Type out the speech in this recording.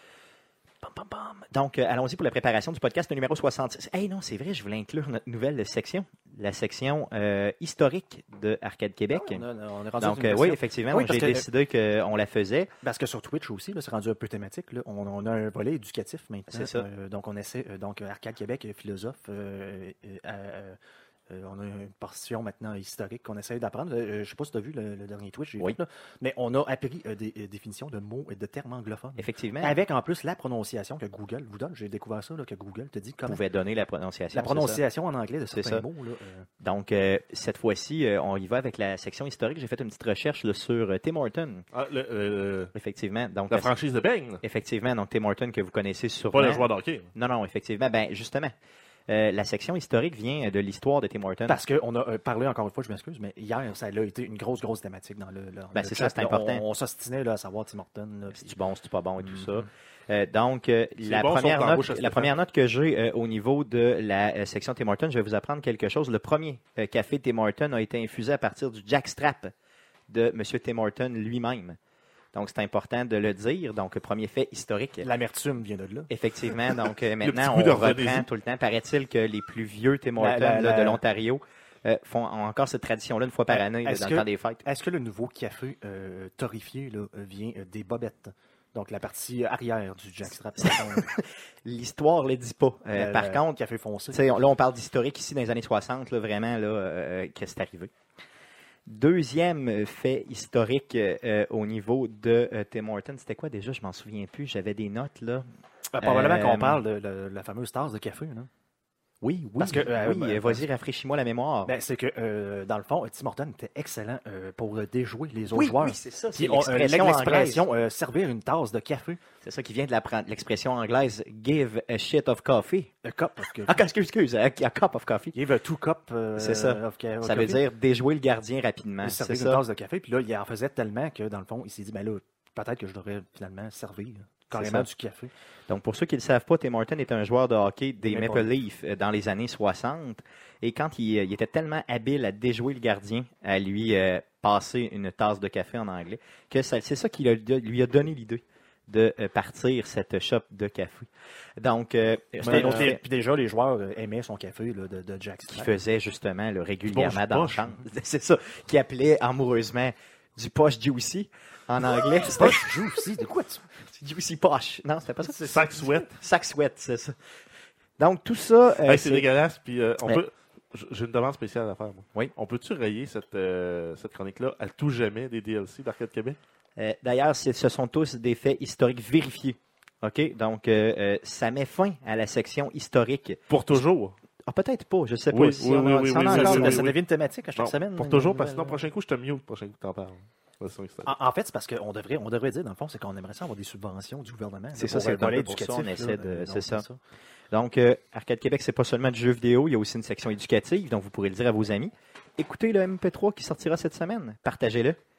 Donc, euh, allons-y pour la préparation du podcast le numéro 66. Hey non, c'est vrai, je voulais inclure notre nouvelle section, la section euh, historique de Arcade Québec. Ah, on a- on est rendu Donc, à une euh, oui, version- effectivement, Oui, j'ai parce que- décidé qu'on la faisait. Parce que sur Twitch aussi, là, c'est rendu un peu thématique. là. On, on a un volet éducatif maintenant. C'est ça. Euh, donc, on essaie. euh, donc, Arcade Québec, euh, philosophe. euh, euh, euh, euh, on a une portion maintenant historique qu'on essaie d'apprendre. Euh, je ne sais pas si tu as vu le, le dernier Twitch, j'ai Oui. fait, là. mais on a appris euh, des euh, définitions de mots et de termes anglophones. Effectivement, Avec en plus la prononciation que Google vous donne. J'ai découvert ça, là, que Google te dit on comment. pouvait donner la prononciation. La c'est ça. prononciation en anglais de C'est certains ça. mots. là, euh, Donc, euh, cette fois-ci, euh, on y va avec la section historique. J'ai fait une petite recherche là, sur euh, Tim Horton, Ah, le- euh, effectivement. Donc, la la- franchise de Bang, Effectivement, donc Tim Horton que vous connaissez sur pas le joueur d'hockey. hein. Non, non, effectivement. Ben, justement, euh, la section historique vient de l'histoire de Tim Horton. Parce qu'on a euh, parlé encore une fois, je m'excuse, mais hier, ça a été une grosse, grosse thématique dans le. le- Ben, le c'est chat, ça, c'est là. important. Mm-hmm. On, on s'ostinait là, à savoir Tim Horton. là, c'est puis- du bon, c'est du pas bon et tout Mhm. ça. Euh, donc, euh, C'est la, bon, sauf première dans la note, bouche à la Stéphane. première note que j'ai euh, au niveau de la euh, section Tim Horton, je vais vous apprendre quelque chose. Le premier euh, café Tim Horton a été infusé à partir du jackstrap de M. Tim Horton lui-même. Donc, c'est important de le dire. Donc, premier fait historique. L'amertume vient de là. Effectivement, donc euh, petit maintenant, bout on de reprend Rhodésie. tout le temps. Paraît-il que les plus vieux Tim La- Hortons la- là, de la- l'Ontario euh, font ont encore cette tradition-là une fois par Euh, année là, est-ce dans que- le temps des fêtes. Est-ce que le nouveau café euh, torréfié là, euh, vient euh, des bobettes? Donc, la partie arrière du jackstrap. L'histoire le dit pas. Euh, Le- par le contre, café foncé. tu sais, on- là, on parle d'historique ici dans les années 60, là, vraiment, là, euh, euh, que c'est arrivé. Deuxième euh, fait historique euh, euh, au niveau de euh, Tim Hortons, c'était quoi déjà? Je m'en souviens plus. J'avais des notes, là. Ben, probablement Euh, qu'on parle de la, la fameuse tasse de café. non? Oui, oui. Parce que, euh, oui, euh, euh, vas-y, rafraîchis-moi la mémoire. Ben, c'est que, euh, dans le fond, Tim Horton était excellent euh, pour euh, déjouer les autres oui, joueurs. oui, c'est ça. Puis C'est on- euh, l'expression anglaise. l'expression euh, servir une tasse de café. C'est ça qui vient de l'apprendre, l'expression anglaise give a shit of coffee. A cup of coffee. Ah, excuse, excuse, a, a cup of coffee. Give a two cup euh, C'est ça. of ca- of Ça veut coffee. dire déjouer le gardien rapidement. Il C'est servait une ça. tasse de café, puis là, il en faisait tellement que, dans le fond, il s'est dit, ben là, peut-être que je devrais finalement servir ça. carrément du café. Donc, pour ceux qui ne le savent pas, Tim Horton est un joueur de hockey des Des Maple Maple Leafs euh, dans les années 60. Et quand il, euh, il était tellement habile à déjouer le gardien, à lui euh, passer une tasse de café en anglais, que ça- c'est ça qui lui a- lui a donné l'idée de euh, partir cette shop de café. Donc, euh, c'est Puis, un autre puis- fait puis déjà, les joueurs euh, aimaient son café là, de, de Jack qui Strack. faisait justement le régulièrement du dans le poche. champ. C'est ça, qui appelait amoureusement du poche juicy en anglais. C'était Tu joues aussi, de quoi tu... juicy poche. Non, c'était pas ça. Sac sweat. Sac sweat, c'est ça. Donc tout ça, euh, Hey, c'est- c'est dégueulasse. Puis euh, on Ouais. peut. j- J'ai une demande spéciale à faire. Moi. Oui. On peut-tu rayer cette, euh, cette chronique-là à tout jamais des DLC d'Arcade Québec euh, d'ailleurs, c'est- ce sont tous des faits historiques vérifiés. OK? Donc, euh, euh, ça met fin à la section historique. Pour toujours. Ah, peut-être pas, je sais pas. Oui, si oui, on a, oui, si oui, on a oui, encore- oui, Ah, ça, oui, ça oui. devient une thématique à chaque Non, semaine. pour une toujours, parce que sinon, nouvelle, euh, prochain coup, je te mute. Prochain coup, t'en parles. Façon euh, extérieure. En, en fait, c'est parce qu'on devrait, on devrait dire, dans le fond, c'est qu'on aimerait ça avoir des subventions du gouvernement. là, C'est ça, pour c'est le un peu volet pour ça, éducatif, on essaie là, de- euh, c'est donc, ça. Donc, euh, Arcade Québec, c'est pas seulement du jeu vidéo, il y a aussi une section éducative, donc vous pourrez le dire à vos amis. Écoutez le MP3 qui sortira cette semaine, partagez-le